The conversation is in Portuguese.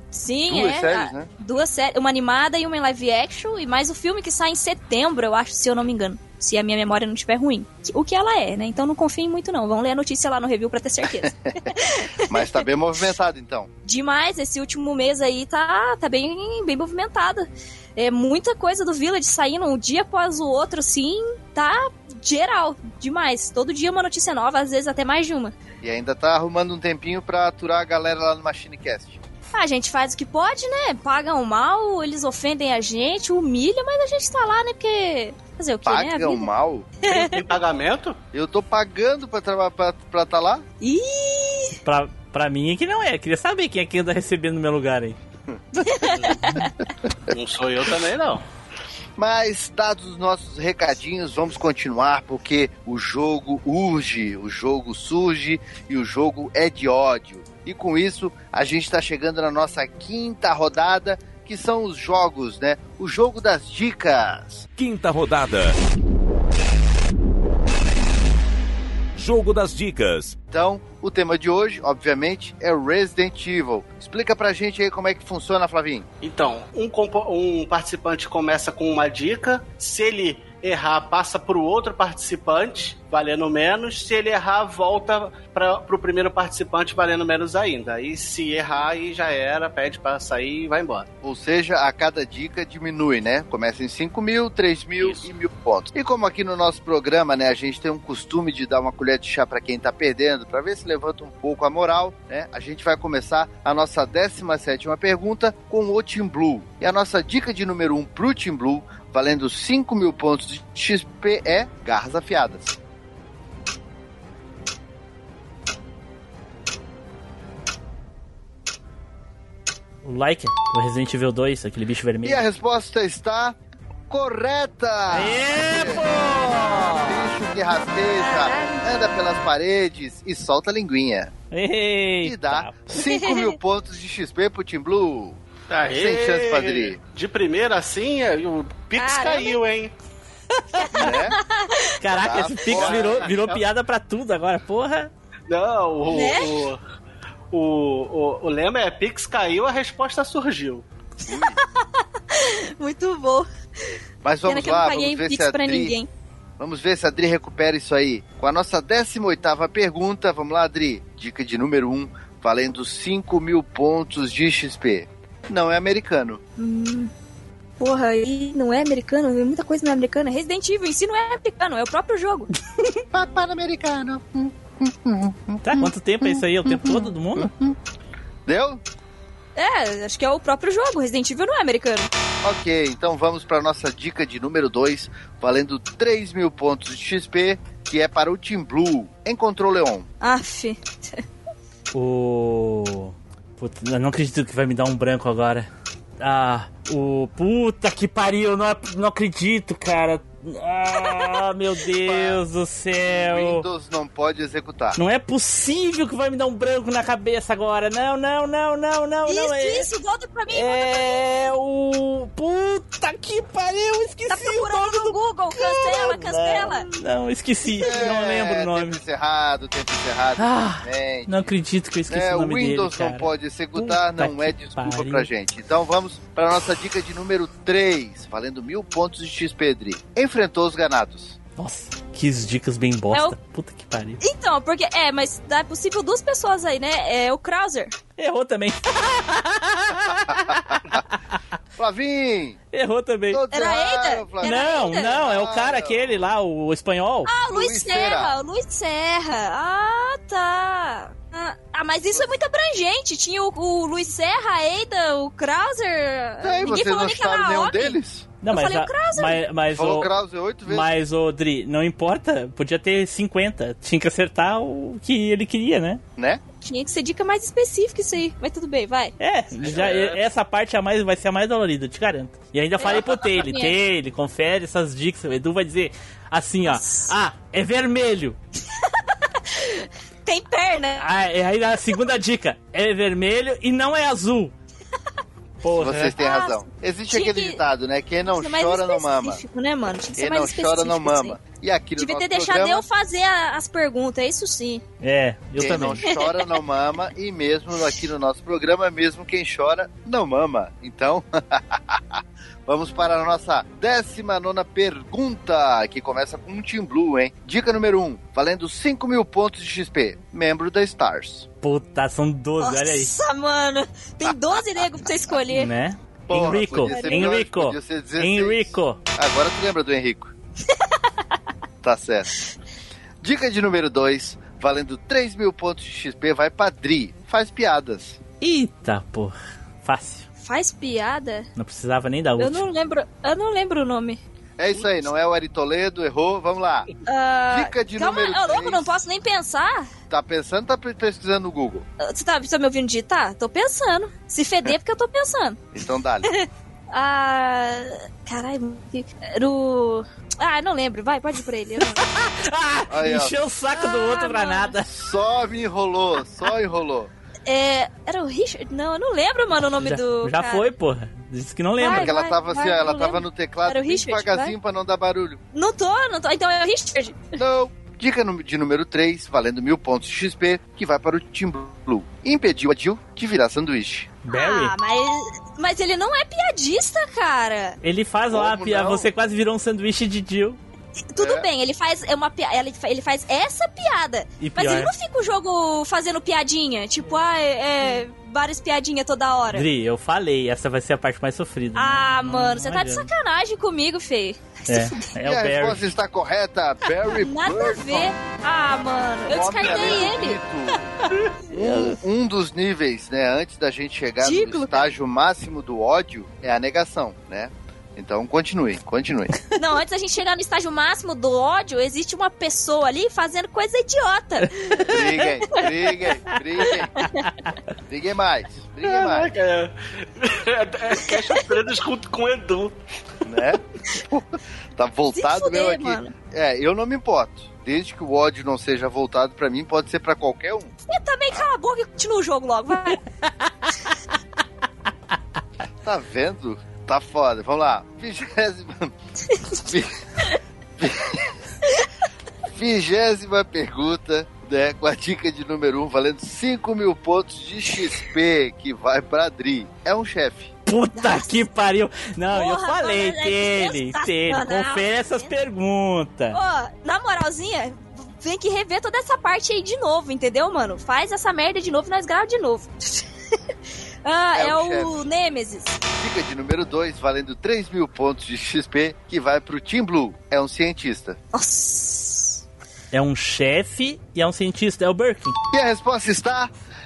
Sim, Duas é. séries, a- né? Duas séries, uma animada e uma em live action, e mais o filme que sai em setembro, eu acho, se eu não me engano. Se a minha memória não estiver ruim. Que- O que ela é, né? Então não confiem muito, não. Vão ler a notícia lá no review pra ter certeza. Mas tá bem movimentado, então. Demais, esse último mês aí tá, tá bem, bem movimentada. É muita coisa do Village saindo um dia após o outro, assim, tá geral, demais. Todo dia uma notícia nova, às vezes até mais de uma. E ainda tá arrumando um tempinho pra aturar a galera lá no Machine Cast. A gente faz o que pode, né? Pagam mal, eles ofendem a gente, humilham, mas a gente tá lá, né? Porque. Fazer o quê, né? A Pagam vida- mal? Tem, tem pagamento? Eu tô pagando pra estar pra, pra tá lá? Ih, Pra, pra mim é que não é. Queria saber quem é que anda recebendo no meu lugar aí. Não sou eu também, não. Mas, dados os nossos recadinhos, vamos continuar porque o jogo urge, o jogo surge e o jogo é de ódio. E com isso, a gente está chegando na nossa quinta rodada, que são os jogos, né? O jogo das dicas. Quinta rodada. Jogo das dicas. Então, o tema de hoje, obviamente, é Resident Evil. Explica pra gente aí como é que funciona, Flavinho. Então, um, compo- um participante começa com uma dica. Se ele errar, passa para o outro participante, valendo menos. Se ele errar, volta para o primeiro participante, valendo menos ainda. Aí, se errar, aí já era, pede para sair e vai embora. Ou seja, a cada dica diminui, né? Começa em 5 mil, 3 mil Isso. e mil pontos. E como aqui no nosso programa, né, a gente tem um costume de dar uma colher de chá para quem tá perdendo, para ver se levanta um pouco a moral, né? A gente vai começar a nossa 17 pergunta com o Team Blue. E a nossa dica de número 1 um pro Team Blue, valendo 5 mil pontos de XP, é garras afiadas. O like, o Resident Evil 2, aquele bicho E vermelho. a resposta está correta! Aê, É, pô! Bicho que rasteja, anda pelas paredes e solta a linguinha. E dá Eita, 5 mil pontos de XP pro Team Blue. Aê! Sem chance, Padre. De primeira, assim, aí o Pix Caramba. caiu, hein? Né? Caraca, Tá esse Pix fora. virou, virou piada pra tudo agora, porra. Não, o, Né? o, o, o- o lema é Pix caiu, a resposta surgiu. muito bom. Mas Pena vamos que eu não lá, paguei vamos ver, se é Pix a pra Adri, ninguém. vamos ver se a Adri recupera isso aí. Com a nossa 18ª pergunta, vamos lá, Adri. Dica de número 1, valendo 5 mil pontos de XP. Não é americano. Porra, e não é americano? Muita coisa não é americana. Resident Evil em si não é americano, é o próprio jogo. Pan-americano. Tá, quanto tempo é isso aí? É o tempo todo do mundo? Deu? É, acho que é o próprio jogo. Resident Evil não é americano. Ok, então vamos para nossa dica de número 2, valendo 3 mil pontos de XP, que é para o Team Blue. Encontrou Leon. Aff. O. Puta, eu não acredito que vai me dar um branco agora. Ah, o. Puta que pariu, eu não, não acredito, cara. Ah, meu Deus do céu. Windows não pode executar. É Não é possível que vai me dar um branco na cabeça agora. Não, não, não, não, não, Isso, não. É, isso, volta pra mim. é o. Puta que pariu, esqueci Tá o procurando nome do. no né? Google, cancela, cancela. Não, não, esqueci, É, não lembro o nome. É, Tempo encerrado, tempo encerrado. Ah, gente. Não acredito que eu esqueci É, o o nome Windows dele, não cara. pode executar, Puta não é que desculpa pariu. pra gente. Então vamos pra nossa dica de número 3, valendo mil pontos de XP, Dri. Enfrentou os ganados. Nossa, que dicas bem É bosta. o- Puta que pariu. Então, porque. É, mas dá possível duas pessoas aí, né? É o Krauser. Errou também. Flavim! Errou também. todos Era erraram, Ada? Flavim. Era Não, ainda? não, é o Claro. cara aquele lá, o espanhol. Ah, o Luiz, Luiz Serra. Serra. o Luiz Serra. Ah, tá. Ah, ah, mas isso é muito abrangente. Tinha o, o Luiz Serra, a Eida, o Krauser. E aí, vocês Ninguém falou não nem que era chutaram nenhum homem. deles? não, eu mas, falei o a- Krauser. mas, mas Falou o Krause oito vezes. mas o Dri, não importa, podia ter 50, tinha que acertar o que ele queria, né? Né? Tinha que ser dica mais específica isso aí. Mas tudo bem, vai. É, já e- essa parte é a mais, vai ser a mais dolorida, eu te garanto. E ainda falei pro Tele, Tele, confere essas dicas, o Edu vai dizer assim, ó, ah, é vermelho. Tem perna. Ah, e aí a segunda dica, é vermelho e não é azul. Porra. Vocês têm Ah, razão. Existe tinha aquele que- ditado, né? Quem não Isso é mais chora não mama. específico, né, mano? Tinha que ser Quem mais não específico. chora não isso aí. mama. E aqui no Devia nosso ter deixado programa, eu fazer a- as perguntas, isso sim. É, eu quem também. não chora não mama. E mesmo aqui no nosso programa, mesmo quem chora não mama. Então, vamos para a nossa 19 pergunta, que começa com um Team Blue, hein? Dica número 1, valendo 5 mil pontos de XP. Membro da Stars. Puta, são 12, olha aí. Nossa, mano. Tem 12 negros pra você escolher. Né? Porra, Enrico, podia ser pior, Enrico, podia ser 16. Enrico. Agora tu lembra do Henrico. tá certo. Dica de número 2, valendo 3 mil pontos de XP, vai pra Dri. Faz piadas. Eita, porra. Fácil. Faz piada? Não precisava nem da Eu última. não lembro. Eu não lembro o nome. É isso aí, não é o Ari Toledo, errou, vamos lá. Ah, Dica de calma, número eu louco, três. não posso nem pensar. Tá pensando, tá pe- pesquisando no Google. Ah, Você tá, você tá me ouvindo digitar? Tô pensando. Se feder, porque eu tô pensando. Então dá-lhe. Ah. Caralho, que- era o. Ah, não lembro. Vai, pode ir pra ele. eu não- Ah, Aí, ó. encheu o saco do Ah, outro pra mano. nada. Só me enrolou, só enrolou. É, era o Richard? Não, eu não lembro, mano, o nome já do. já cara. foi, porra. Disse que não lembra. Vai, Porque ela vai, tava assim, vai, ó, ela não tava lembro. no teclado Era o bem Richard, devagarzinho pra não dar barulho. Não tô, não tô. Então é o Richard. Não. Dica nu- de número 3, valendo mil pontos de XP, que vai para o Team Blue. Impediu a Jill de virar sanduíche. Barry? Ah, mas. Mas ele não é piadista, cara. Ele faz lá a Como pia- não? Você quase virou um sanduíche de Jill. Tudo É. bem, ele faz é uma pia- ele fa- ele faz essa piada. E Mas pior. ele não fica o jogo fazendo piadinha, tipo, ah, é, é, várias piadinhas toda hora. Dri, eu falei, essa vai ser a parte mais sofrida. Ah, Não- não- mano, não você tá de adianta. sacanagem comigo, Fê. É, é e a o Barry. resposta está correta, Barry Nada a Burton. ver. Ah, mano, eu descartei ele. ele. Um, um dos níveis, né, antes da gente chegar no Ridículo, estágio máximo do ódio, é a negação, né? Então continue, continue. Não, antes da gente chegar no estágio máximo do ódio, existe uma pessoa ali fazendo coisa idiota. briguem, briguem, briguem. Briguem mais, briguem mais, Caraca, é. É Cash of Tretas com, com Edu. né? Tá Se voltado meu fuder, aqui. mano. É, eu não me importo. Desde que o ódio não seja voltado pra mim, pode ser pra qualquer um. E também cala a boca e continua o jogo logo, vai. Tá vendo? Tá foda. Vamos lá. Vigésima. Vigésima pergunta, né? Com a dica de número 1, um, valendo 5 mil pontos de XP, que vai pra Dri. É um chefe. Puta que pariu. Não, eu Porra, falei, mano, é Tele, Tele, sensacional. Oh. confere essas perguntas. Ó, na moralzinha, tem que rever toda essa parte aí de novo, entendeu, mano? Faz essa merda de novo e nós gravamos de novo. ah, É é, o o Nemesis. Dica de número 2, valendo 3 mil pontos de XP, que vai pro Team Blue. É um cientista. Nossa. É um chefe e é um cientista, é o Birkin. E a resposta está